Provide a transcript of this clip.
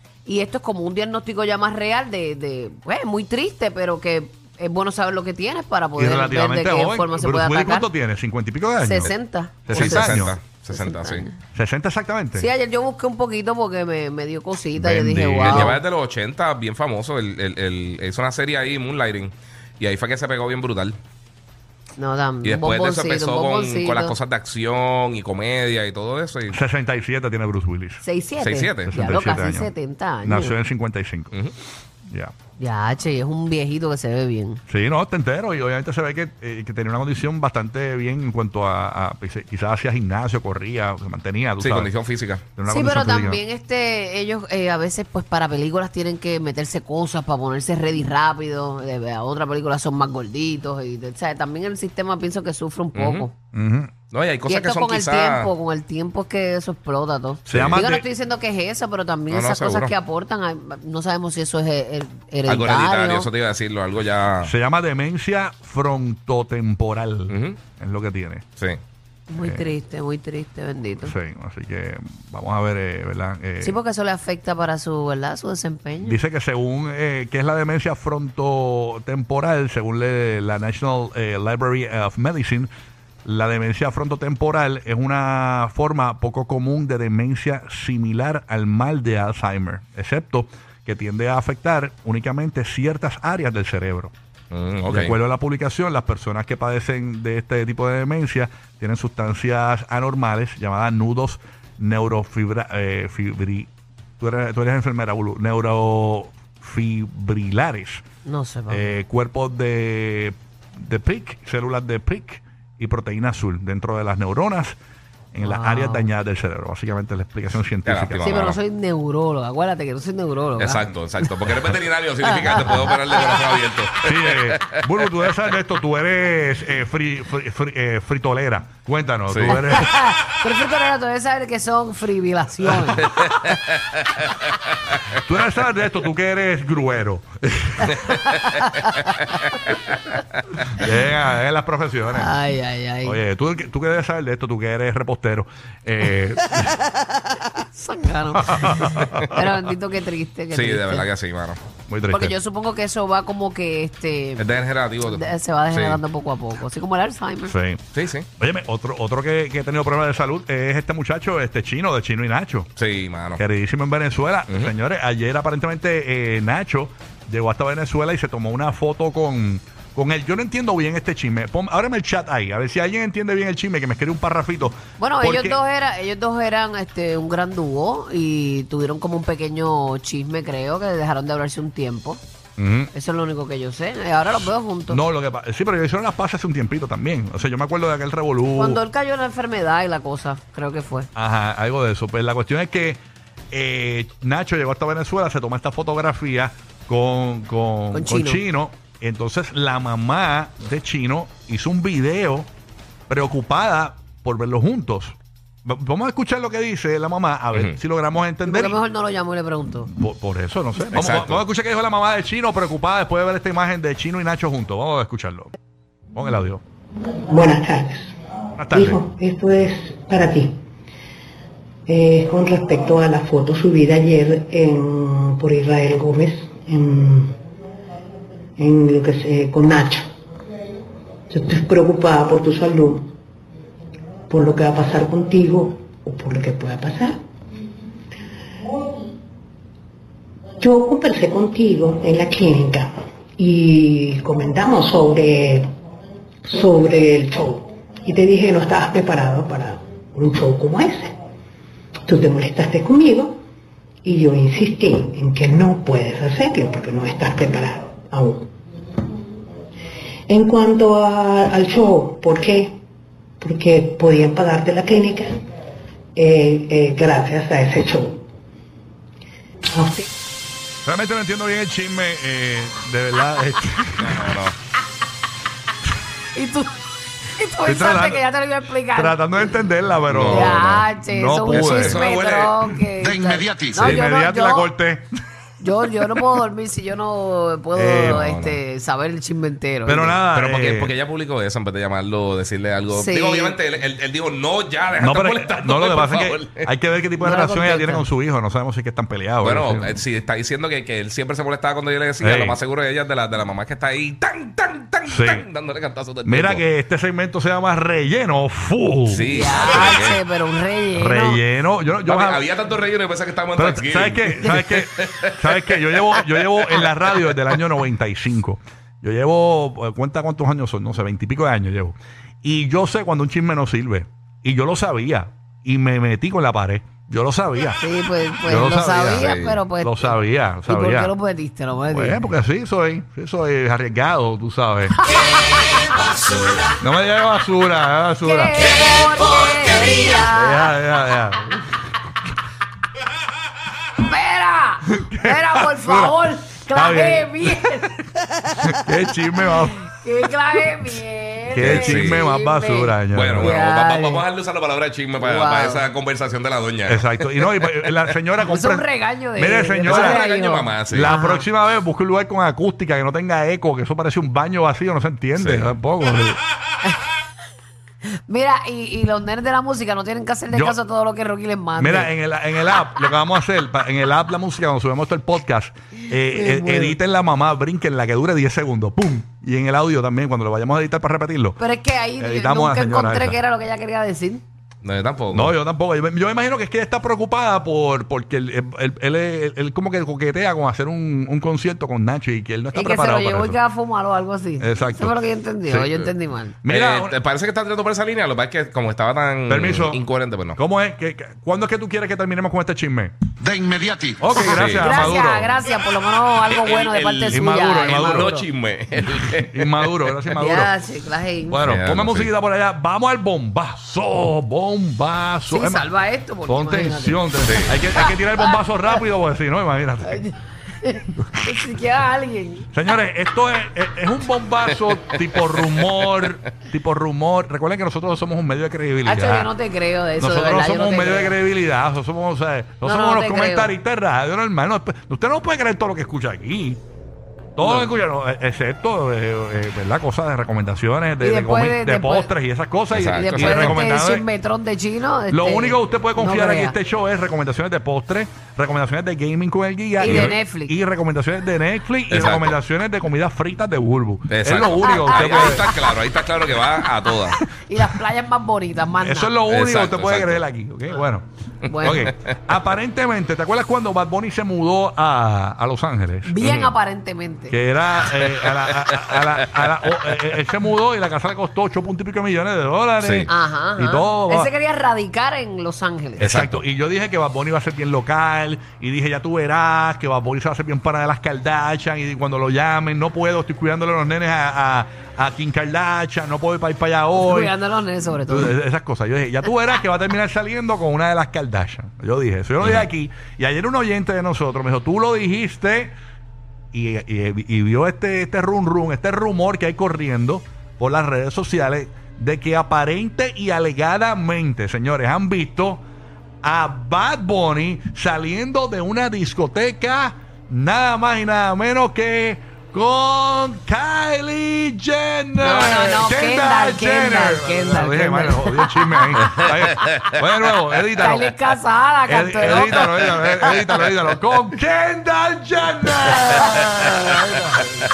Y esto es como un diagnóstico ya más real de, de pues, muy triste, pero que es bueno saber lo que tienes para y poder ver de relativamente qué joven. forma se Bruce puede Willis, atacar. ¿cuánto tiene? ¿50 y pico de años? 60. 60 años. 60, sí. ¿60 exactamente? Sí, ayer yo busqué un poquito porque me, me dio cosita. Yo dije, Bendito. Él wow. lleva desde los 80, bien famoso. Él, él- él hizo una serie ahí, Moonlighting. Y ahí fue que se pegó bien brutal. No, dame, Y un después de eso bomboncito, empezó un con, con las bomboncito. cosas de acción y comedia y todo eso. Y, 67 tiene Bruce Willis. 67. 67. Ya lo 67 casi 70 años. Nació en 55. Ya. Ya, che, es un viejito que se ve bien. Sí, no, está entero y obviamente se ve que, eh, que tenía una condición bastante bien en cuanto a, a- pues, quizás hacía gimnasio, corría, se mantenía, tú sí, sabes. condición física. Tenía una sí, condición pero física. también este, ellos eh, a veces pues para películas tienen que meterse cosas para ponerse ready rápido. Eh, A otra película son más gorditos. Y, o sea, también el sistema pienso que sufre un poco. Ujú. No, y hay y cosas esto que son con quizás... el tiempo, con el tiempo es que eso explota todo. Se llama Digo, de- no estoy diciendo que es eso, pero también No, no, esas cosas seguro. que aportan, ay, no sabemos si eso es eh, eh, hereditario. Algo hereditario, eso te iba a decirlo, algo ya. Se llama demencia frontotemporal. Ujú. Es lo que tiene. Sí. Muy triste, muy triste, bendito. Sí, Sí, así que vamos a ver, eh, ¿verdad? Eh, porque eso le afecta para su, ¿verdad? Su desempeño. Dice que según eh, que es la demencia frontotemporal, según le- la National eh, Library of Medicine, la demencia frontotemporal es una forma poco común de demencia similar al mal de Alzheimer, excepto que tiende a afectar únicamente ciertas áreas del cerebro. Mm, ok. De acuerdo a la publicación, las personas que padecen de este tipo de demencia tienen sustancias anormales llamadas nudos neurofibra... eh, fibri- tú, eres, tú eres enfermera, Bulu. Neurofibrilares. No sé, papá. Eh, cuerpos de, de PIC, células de PIC y proteína azul dentro de las neuronas en las Wow. áreas dañadas del cerebro. Básicamente es la explicación científica. Ah. lástima. sí, pero mamá. no soy neurólogo. Acuérdate que no soy neurólogo. Exacto, exacto. Porque eres veterinario significa que te puedo operar de corazón abierto. Sí, eh, Bulbu, tú debes saber de esto. Tú eres eh, fri- fri- fri- eh, fritolera. Cuéntanos, Sí. tú eres... Pero Fritorera, tú debes saber que son frivilaciones. Tú no sabes de esto, tú que eres gruero. Llega, es las profesiones. ay, ay, ay. Oye, tú, tú que debes saber de esto, tú que eres repostero. Eh, Sacano. pero bendito, qué triste. Qué Sí, triste. de verdad que sí, mano. muy triste. Porque yo supongo que eso va como que este Es degenerativo. de- se va degenerando poco a poco. Así como el Alzheimer. Sí. Sí, sí. Óyeme, otro, otro que, que ha tenido problemas de salud es este muchacho, este chino, de Chino y Nacho. Sí, mano. Queridísimo en Venezuela. Señores, ayer aparentemente eh, Nacho llegó hasta Venezuela y se tomó una foto con, con él. Yo no entiendo bien este chisme. Pon, ábreme el chat ahí, a ver si alguien entiende bien el chisme, que me escribe un parrafito. Bueno, Porque- ellos dos, era, ellos dos eran este, un gran dúo y tuvieron como un pequeño chisme, creo, que dejaron de hablarse un tiempo. Ujú. Eso es lo único que yo sé. Y ahora los veo juntos. No, lo que pasa. Sí, pero ellos hicieron las pases hace un tiempito también. O sea, yo me acuerdo de aquel revolú. Cuando él cayó en la enfermedad y la cosa, creo que fue. Ajá, algo de eso. Pues la cuestión es que eh, Nacho llegó hasta Venezuela, se tomó esta fotografía con, con, Con con Chino. Chino. Entonces la mamá de Chino hizo un video preocupada por verlos juntos. Va- Vamos a escuchar lo que dice la mamá, a ver Ujú. si logramos entender. Porque mejor no lo llamo y le pregunto. Por, por eso, no sé. Vamos, Exacto. vamos a escuchar qué dijo la mamá de Chino preocupada después de ver esta imagen de Chino y Nacho juntos. Vamos a escucharlo. Pon el audio. Buenas tardes. Buenas tardes. Hijo, esto es para ti. Eh, con respecto a la foto subida ayer en- por Israel Gómez en, en lo que se- con Nacho. Yo estoy preocupada por tu salud, por lo que va a pasar contigo o por lo que pueda pasar. Yo conversé contigo en la clínica y comentamos sobre sobre el show y te dije que no estabas preparado para un show como ese. Tú te molestaste conmigo y yo insistí en que no puedes hacerlo porque no estás preparado aún. En cuanto a- al show, ¿por qué? Porque podían pagarte la clínica eh, eh, gracias a ese show. A usted- Realmente no entiendo bien el chisme, eh, de Ah. verdad. este, No, no, no. Y tú, y tú Estoy pensaste tratando- que ya te lo iba a explicar. tratando de entenderla, pero No, ya, che, no eso es pude. un Eso chisme, me huele tronque. de inmediatis. No, de yo no- inmediato yo- la corté. Yo, yo no puedo dormir si yo no puedo Eh, no, este, saber el chisme entero. Pero nada, Pero porque, eh, porque ella publicó eso en vez de llamarlo, decirle algo. Sí. Digo, obviamente, él, él- él dijo, no, ya, deja de estar no, pero, molestando. no, lo que por pasa es favor". que hay que ver qué tipo de No la relación ella tiene contesta. con su hijo. No sabemos si es que están peleados. Bueno, ¿sí? eh, si está diciendo que, que él siempre se molestaba cuando yo le decía, Sí. lo más seguro ella es de la, de la mamá que está ahí, tan, tan, tan, Sí. tan, dándole cantazos del Mira tiempo. que este segmento se llama Relleno Full. Sí. Ya, che, pero un relleno. Relleno. Yo, yo- Papi, había tanto relleno y pensaba que estábamos en pero, Thanksgiving. ¿Sabes qué? ¿Sabes qué? ¿Sabes qué? Yo llevo, yo llevo en la radio desde el año 95. Yo llevo, eh, cuenta cuántos años son, no sé, veintipico de años llevo. Y yo sé cuando un chisme no sirve. Y yo lo sabía. Y me metí con la pared. Yo lo sabía. Sí, pues, pues Yo lo, lo sabía, sabía, sí. pero pues. Lo sabía, lo ¿Y por sabía. qué lo metiste? Lo metiste. Pues, porque así soy, sí soy arriesgado, tú sabes. No me digas basura, es basura. ¡Qué porquería! Deja, deja, deja. ¡Espera! ¡Espera, por favor! Está ¡Clave de bien. miel! Qué chisme más, ¡Qué clave de miel! qué chisme más basura, señor. Bueno, bueno, Ya, va- va- eh. vamos a dejarle usar la palabra chisme para, Wow. para esa conversación de la doña. Exacto. Y no, y pa- la señora Es compra. un regaño de- Mire, de- Eso es un señora. Ay, regaño, no. mamá, sí. La próxima vez busque un lugar con acústica que no Ah, tenga eco, que eso parece un baño vacío, no se entiende Sí. tampoco. Mira, y, y los nerds de la música no tienen que hacerle Yo- caso a todo lo que Rocky les manda. Mira, en el, en el app, lo que vamos a hacer, pa- en el app la música, cuando subamos todo el podcast, eh, eh, editen la mamá, brinquen la que dura 10 segundos, ¡pum! Y en el audio también, cuando lo vayamos a editar para repetirlo. Pero es que ahí Editamos a la nunca señora encontré esa. que era lo que ella quería decir. No, yo tampoco. No, yo tampoco. Yo, me- yo me imagino que es que ella está preocupada por porque él, él- él- él- él- él como que coquetea con hacer un, un concierto con Nacho y que él no está y que se preparado lo llevó para y eso. que va a fumar o algo así. Exacto. Eso fue lo que yo entendí. Sí. o Yo entendí mal. Mira, Eh, un- te parece que está entrando por esa línea, lo que pasa es que como estaba tan Permiso. incoherente, pues no. ¿cómo es? ¿Qué- qué- ¿Cuándo es que tú quieres que terminemos con este chisme? De inmediati. Ok, gracias, Gracias, Maduro. gracias. Por lo menos algo bueno de El- parte el- suya. Inmaduro, El Maduro. No chisme. Inmaduro, gracias, Maduro. Ya, sí, clase. Bueno, Ya, ponme no sé. musiquita por allá. Vamos al bombazo, bombazo. Sí, Es más, salva esto, porque Pon imagínate. tensión. tensión. Hay, que, hay que tirar el bombazo rápido, porque si no, imagínate. Si queda alguien. Señores, esto es, es- es un bombazo tipo rumor, tipo rumor. Recuerden que nosotros somos un medio de credibilidad. Hacho, yo no te creo de eso, Nosotros de verdad. yo somos un no te medio de creo. credibilidad, nosotros somos, o sea, no, No, no, somos no los te creo. comentaristas de radio normal. No, usted no puede creer todo lo que escucha aquí. Todo lo que escucha, no, eh, excepto, eh, eh, ¿verdad? Cosas de recomendaciones, de, Y de después comi- de de- después- postres y esas cosas. y- Exacto. Y y, después de este recomendaciones. chismetrón de chino. ¿eh? Lo este, único que usted puede no confiar en crea. este show es recomendaciones de postres, recomendaciones de gaming con el guía Y de Netflix. y recomendaciones de Netflix y Exacto. recomendaciones de comidas fritas de Bulbu. Es Exacto. Ah, lo único que Ahí, usted ahí puede. está claro, ahí está claro que va a todas. Y las playas más bonitas, más Eso es nada. lo único que Exacto, usted puede exacto. creer aquí, ¿ok? Bueno. Bueno. Ok. Aparentemente, ¿te acuerdas cuando Bad Bunny se mudó a, a Los Ángeles? Bien aparentemente. Que era eh, a la, a, a la- a la- o, eh, eh, él se mudó y la casa le costó ocho punto y pico millones de dólares. Sí. Ajá, ajá. Y todo. Él se quería radicar en Los Ángeles. Exacto. Y yo dije que Bad Bunny iba a ser bien local. Y dije, ya tú verás que Bad Bunny se va a hacer bien para de las Kardashian. Y cuando lo llamen, no puedo, estoy cuidándole a los nenes a, a, a Kim Kardashian. No puedo ir para, ir para allá hoy. Cuidando a los nenes, sobre todo. Entonces, Esas cosas. Yo dije, ya tú verás que va a terminar saliendo con una de las Kardashian. Yo dije eso. Yo lo dije aquí. Y ayer un oyente de nosotros me dijo, tú lo dijiste y, y- y vio este, este rum rum, este rumor que hay corriendo por las redes sociales de que aparente y alegadamente, señores, han visto a Bad Bunny saliendo de una discoteca nada más y nada menos que con Kylie Jenner. No, no, no, Kendall, Kendall, Kendall, Lo dije Kendall. mal, jodí el chisme ahí. Ahí. Voy de nuevo, edítalo. Kylie es casada, Ed- canto de loca. Edítalo, edítalo, ed- edítalo, edítalo. Con Kendall Jenner.